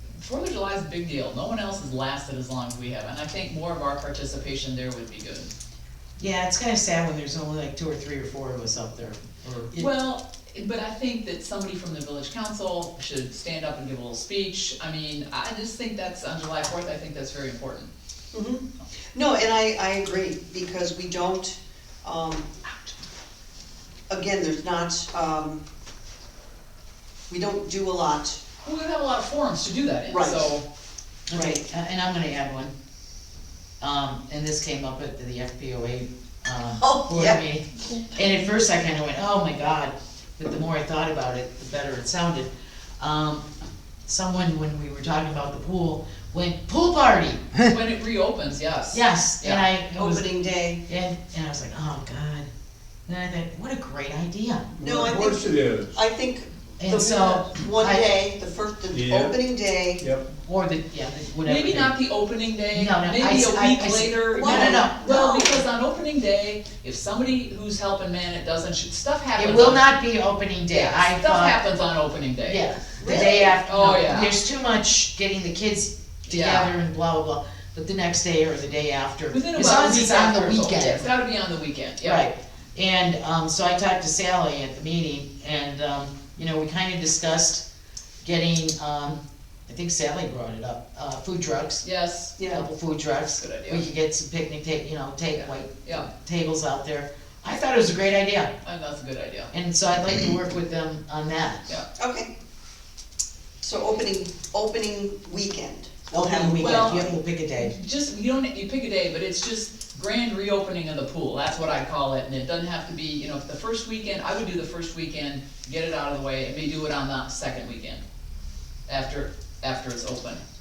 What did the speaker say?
Fourth of July is a big deal, no one else has lasted as long as we have, and I think more of our participation there would be good. Yeah, it's kinda sad when there's only like two or three or four of us up there. It- Well, but I think that somebody from the village council should stand up and give a little speech, I mean, I just think that's, on July fourth, I think that's very important. Mhm. No, and I, I agree, because we don't, um, again, there's not, um, we don't do a lot. We would have a lot of forums to do that in, Right. so. Okay, uh, and I'm gonna add one. Um, and this came up at the FPOA, Oh, um, board yeah. meeting. And at first I kinda went, oh my god, but the more I thought about it, the better it sounded. Um, someone, when we were talking about the pool, went, pool party, When it reopens, yes. yes, and I, it was, Opening day, and, and I was like, oh god. And I thought, what a great idea. No, Well, I Of think- course it is, I think And the so, one I- day, the first, the Yeah. opening day, yep. or the, yeah, the- whatever. Maybe it not the opening day, No, no, maybe I- a I- I week see. later. No, no, no, Well, no. because on opening day, if somebody who's helping man it doesn't, shoot- stuff happens. It will on- not be opening day, Yeah, I Stuff thought, happens on opening day. yeah, the Really? day after, Oh, no, yeah. there's too much getting the kids Yeah. together and blah, blah, blah, but the next day or the day after, Within as about long a as week it's on the after it's open. It's weekend, gotta be on the weekend, yeah. right? And, um, so I talked to Sally at the meeting, and, um, you know, we kinda discussed getting, um, I think Sally brought it up, uh, food trucks, Yes, a yeah, couple food trucks. Good idea. We could get some picnic ta, you know, take, like, yeah, tables out there. I thought it was a great idea, I think that's a good idea. and so I'd like to work with them on that. okay. So opening, opening weekend. We'll have- Opening Well- weekend, yeah, we'll pick a day. Just, you don't, you pick a day, but it's just grand reopening of the pool, that's what I call it, and it doesn't have to be, you know, if the first weekend, I would do the first weekend, get it out of the way, and maybe do it on the second weekend, after, after it's open.